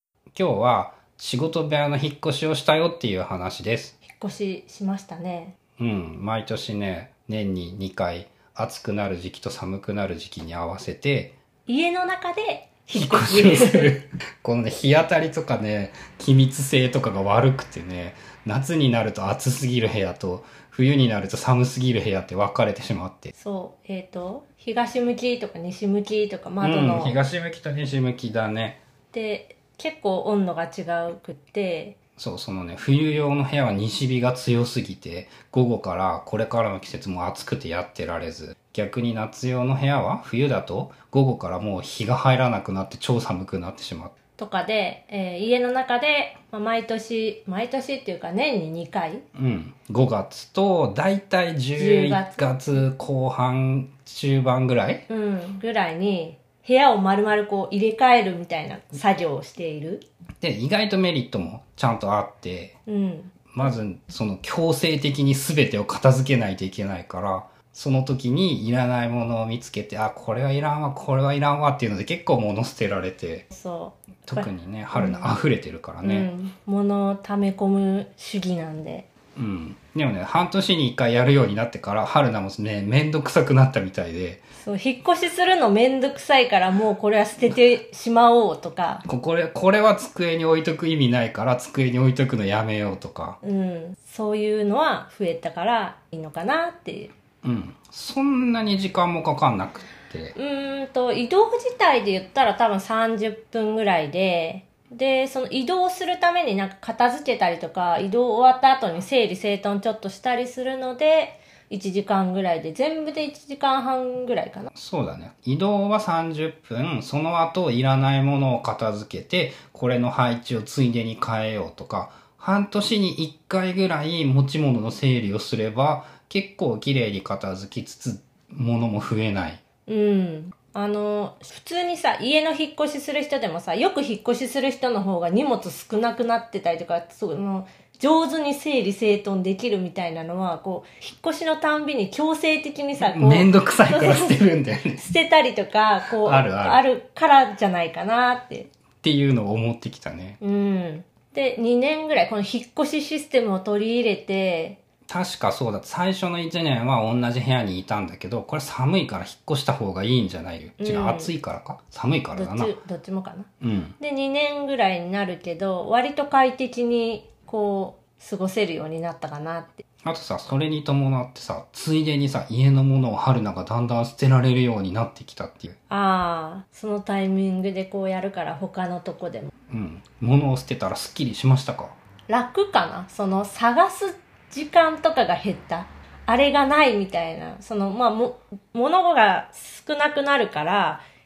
今日は仕事部屋の引っ越しをしたよっていう話です。引っ越ししましたねうん、毎年ね、年に2回暑くなる時期と寒くなる時期に合わせて家の中で引っ越しをする。このね、日当たりとかね、気密性とかが悪くてね、夏になると暑すぎる部屋と冬になると寒すぎる部屋って分かれてしまって。そうえっ、と東向きとか西向きとか窓うの、ん、東向きと西向きだね。で結構温度が違うくってそう、そのね、冬用の部屋は西日が強すぎて、午後からこれからの季節も暑くてやってられず、逆に夏用の部屋は冬だと午後からもう日が入らなくなって超寒くなってしまう。とかで、えー家の中で、まあ、毎年毎年っていうか年に2回うん。5月と、だいたい11月後半、中盤ぐらいうん、ぐらいに部屋を丸々こう入れ替えるみたいな作業をしている。で、意外とメリットもちゃんとあって、うん。まずその強制的に全てを片付けないといけないから、その時にいらないものを見つけて、あ、これはいらんわ、これはいらんわっていうので結構物捨てられて、そ特にね、春の溢れてるからう。ね。うん。物を溜め込む主義なんで。うん。でもね、半年に一回やるようになってから、春菜もね、めんどくさくなったみたいで、そう、引っ越しするのめんどくさいからもうこれは捨ててしまおうとか。ここれ、これは机に置いとく意味ないから、机に置いとくのやめようとか。うん。そういうのは増えたからいいのかなっていう。うん。そんなに時間もかかんなくって。うーんと、移動自体で言ったら多分30分ぐらいで、で、その移動するためになんか片付けたりとか、移動終わった後に整理整頓ちょっとしたりするので、1時間ぐらいで、全部で1時間半ぐらいかな。そうだね。移動は30分、その後いらないものを片付けて、これの配置をついでに変えようとか、半年に1回ぐらい持ち物の整理をすれば、結構綺麗に片付きつつ、物も増えない。うん。あの、普通にさ、家の引っ越しする人でもさ、よく引っ越しする人の方が荷物少なくなってたりとか、その、上手に整理整頓できるみたいなのは、こう、引っ越しのたんびに強制的にさ、こう、めんどくさいから捨てるんだよね。 捨てたりとか、こう、あるあるからじゃないかなって。っていうのを思ってきたね。うん。で、2年ぐらい、この引っ越しシステムを取り入れて、確かそうだ。最初の1年は同じ部屋にいたんだけど、これ寒いから引っ越した方がいいんじゃないよ。違うう、ん暑いからか。寒いかどらっだな。ち、どっちもかな。うん。で、2年ぐらいになるけど、割と快適に、こう、過ごせるようになったかなって。あとさ、それに伴ってさ、ついでにさ、家のものを春菜がだんだん捨てられるようになってきたっていう。ああ、そのタイミングでこうやるから他のとこでも。うん。物を捨てたらスッキリしましたか楽かなその探す時間とかが減った。あれがないみたいな。その、まあ、も、物が少なくなるから、